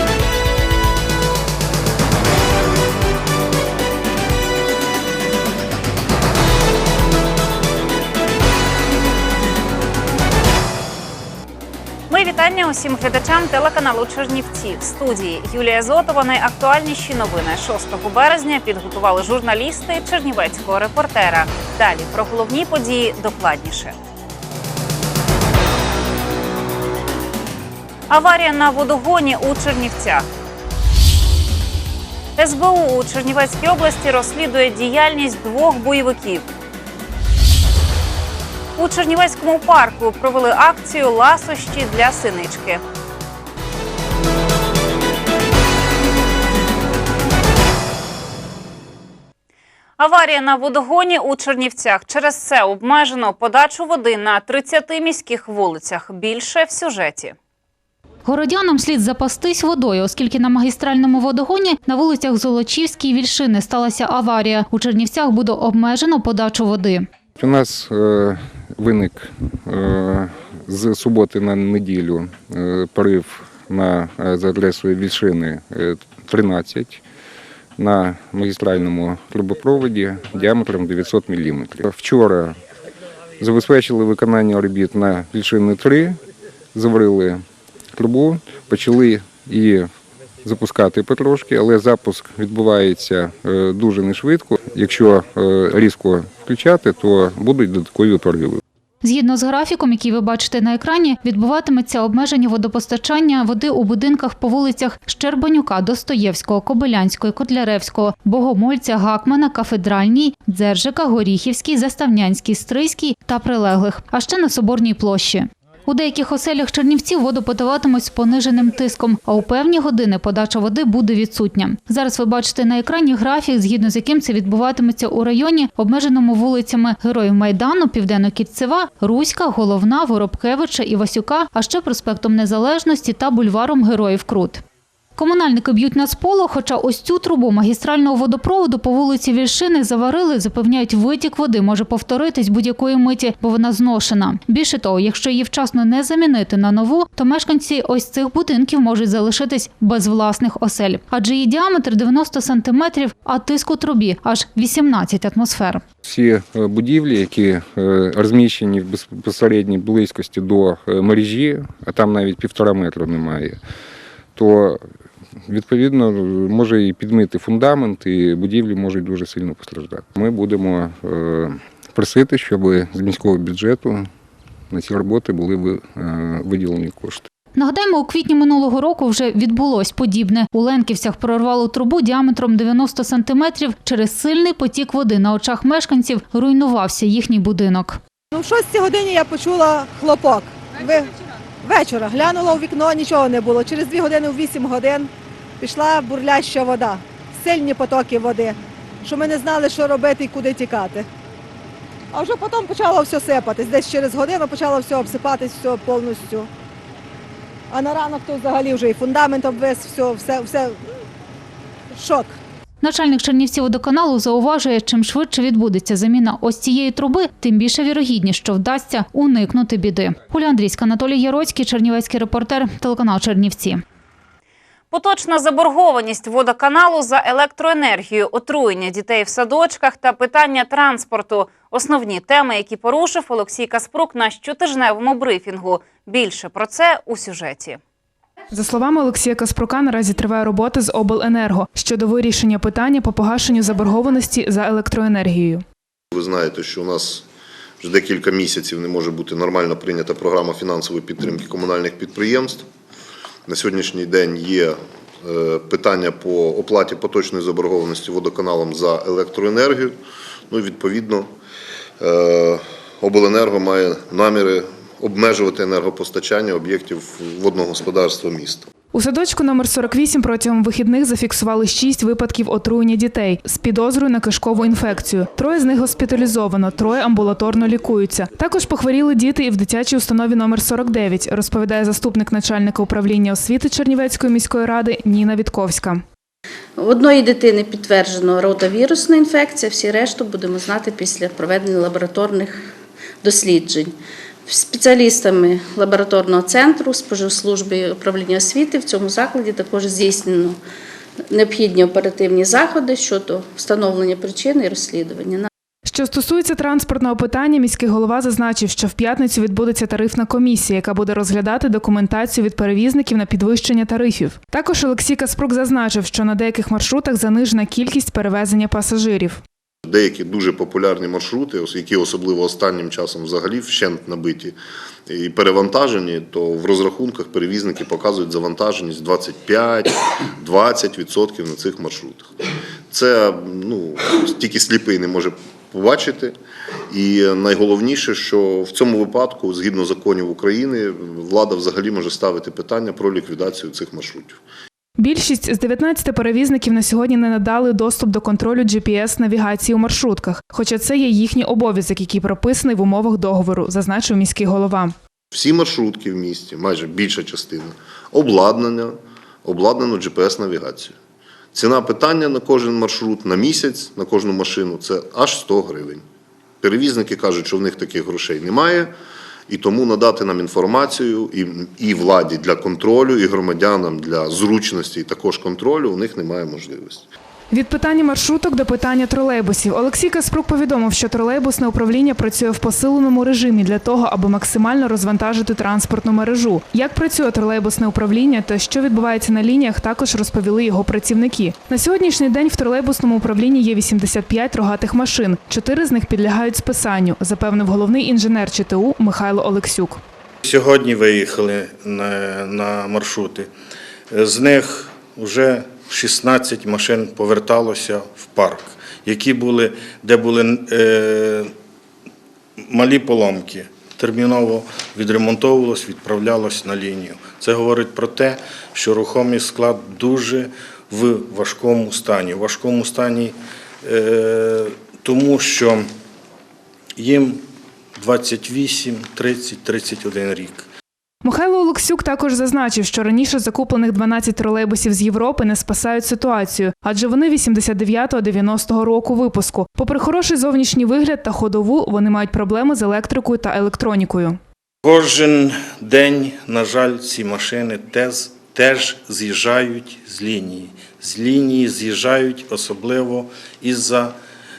Усім глядачам телеканалу Чернівці. В студії Юлія Зотова. Найактуальніші новини 6 березня підготували журналісти Чернівецького репортера. Далі про головні події докладніше. Аварія на водогоні у Чернівцях. СБУ у Чернівецькій області розслідує діяльність двох бойовиків. У Чернівецькому парку провели акцію ласощі для синички. Аварія на водогоні у Чернівцях. Через це обмежено подачу води на 30 міських вулицях. Більше в сюжеті. Городянам слід запастись водою, оскільки на магістральному водогоні на вулицях Золочівській і Вільшини сталася аварія. У Чернівцях буде обмежено подачу води. У нас е, виник е, з суботи на неділю е, порив на, е, за адресою Вільшини е, 13 на магістральному трубопроводі діаметром 900 мм. Вчора забезпечили виконання робіт на Вільшини 3, заварили трубу, почали її запускати потрошки, але запуск відбувається е, дуже нешвидко. Якщо е, різко включати, то будуть додаткові пориви. Згідно з графіком, який ви бачите на екрані, відбуватиметься обмеження водопостачання води у будинках по вулицях Щербанюка, Достоєвського, Кобилянського, Котляревського, Богомольця, Гакмана, Кафедральній, Дзержика, Горіхівський, Заставнянський, Стрийський та прилеглих, а ще на Соборній площі. У деяких оселях Чернівців воду подаватимуть з пониженим тиском, а у певні години подача води буде відсутня. Зараз ви бачите на екрані графік, згідно з яким це відбуватиметься у районі, обмеженому вулицями Героїв Майдану, Південно-Кільцева, Руська, Головна, Воробкевича, Івасюка, а ще проспектом Незалежності та бульваром Героїв Крут. Комунальники б'ють на сполох, хоча ось цю трубу магістрального водопроводу по вулиці Вільшини заварили, запевняють, витік води може повторитись будь-якої миті, бо вона зношена. Більше того, якщо її вчасно не замінити на нову, то мешканці ось цих будинків можуть залишитись без власних осель, адже її діаметр 90 сантиметрів, а тиск у трубі аж 18 атмосфер. Всі е, будівлі, які е, розміщені в безпосередній близькості до е, мережі, а там навіть півтора метра немає, то відповідно може і підмити фундамент, і будівлі можуть дуже сильно постраждати. Ми будемо е, просити, щоб з міського бюджету на ці роботи були ви- е, виділені кошти. Нагадаємо, у квітні минулого року вже відбулось подібне. У Ленківцях прорвало трубу діаметром 90 сантиметрів. Через сильний потік води на очах мешканців руйнувався їхній будинок. Ну, в 6 годині я почула хлопок. Ви... Вечора глянула у вікно, нічого не було. Через 2 години, в 8 годин, пішла бурляща вода, сильні потоки води, що ми не знали, що робити і куди тікати. А вже потім почало все сипатись. Десь через годину почало все обсипатись, все повністю. А на ранок то взагалі вже і фундамент обвис, все, все, все. Шок. Начальник Чернівців водоканалу зауважує, чим швидше відбудеться заміна ось цієї труби, тим більше вірогідність, що вдасться уникнути біди. Оля Андрійська, Анатолій Яроцький, Чернівецький репортер, телеканал Чернівці. Поточна заборгованість водоканалу за електроенергію, отруєння дітей в садочках та питання транспорту основні теми, які порушив Олексій Каспрук на щотижневому брифінгу. Більше про це у сюжеті. За словами Олексія Каспрука, наразі триває робота з обленерго щодо вирішення питання по погашенню заборгованості за електроенергією. Ви знаєте, що у нас вже декілька місяців не може бути нормально прийнята програма фінансової підтримки комунальних підприємств. На сьогоднішній день є е, питання по оплаті поточної заборгованості водоканалом за електроенергію. Ну і відповідно е, обленерго має наміри обмежувати енергопостачання об'єктів водного господарства міста. У садочку номер 48 протягом вихідних зафіксували шість випадків отруєння дітей з підозрою на кишкову інфекцію. Троє з них госпіталізовано, троє амбулаторно лікуються. Також похворіли діти і в дитячій установі номер 49, розповідає заступник начальника управління освіти Чернівецької міської ради Ніна Вітковська. Одної дитини підтверджено ротавірусна інфекція, всі решту будемо знати після проведення лабораторних досліджень. Спеціалістами лабораторного центру споживслужби управління освіти в цьому закладі також здійснено необхідні оперативні заходи щодо встановлення причини і розслідування. Що стосується транспортного питання, міський голова зазначив, що в п'ятницю відбудеться тарифна комісія, яка буде розглядати документацію від перевізників на підвищення тарифів. Також Олексій Каспрук зазначив, що на деяких маршрутах занижена кількість перевезення пасажирів. Деякі дуже популярні маршрути, які особливо останнім часом взагалі вщент набиті і перевантажені, то в розрахунках перевізники показують завантаженість 25-20% на цих маршрутах. Це ну, тільки сліпий не може побачити. І найголовніше, що в цьому випадку, згідно законів України, влада взагалі може ставити питання про ліквідацію цих маршрутів. Більшість з 19 перевізників на сьогодні не надали доступ до контролю GPS-навігації у маршрутках, хоча це є їхній обов'язок, який прописаний в умовах договору, зазначив міський голова. Всі маршрутки в місті, майже більша частина, обладнання, обладнано GPS-навігацією. Ціна питання на кожен маршрут на місяць, на кожну машину це аж 100 гривень. Перевізники кажуть, що в них таких грошей немає, і тому надати нам інформацію і, і владі для контролю, і громадянам для зручності і також контролю у них немає можливості. Від питання маршруток до питання тролейбусів Олексій Каспрук повідомив, що тролейбусне управління працює в посиленому режимі для того, аби максимально розвантажити транспортну мережу. Як працює тролейбусне управління та що відбувається на лініях, також розповіли його працівники. На сьогоднішній день в тролейбусному управлінні є 85 рогатих машин. Чотири з них підлягають списанню, запевнив головний інженер ЧТУ Михайло Олексюк. Сьогодні виїхали на, маршрути. З них вже 16 машин поверталося в парк, які були, де були е, малі поломки. Терміново відремонтовувалось, відправлялось на лінію. Це говорить про те, що рухомий склад дуже в важкому стані. В важкому стані, е, тому що їм 28, 30, 31 рік. Олексюк також зазначив, що раніше закуплених 12 тролейбусів з Європи не спасають ситуацію, адже вони 89-90 року випуску. Попри хороший зовнішній вигляд та ходову, вони мають проблеми з електрикою та електронікою. Кожен день, на жаль, ці машини теж, теж з'їжджають з лінії. З лінії з'їжджають особливо із-за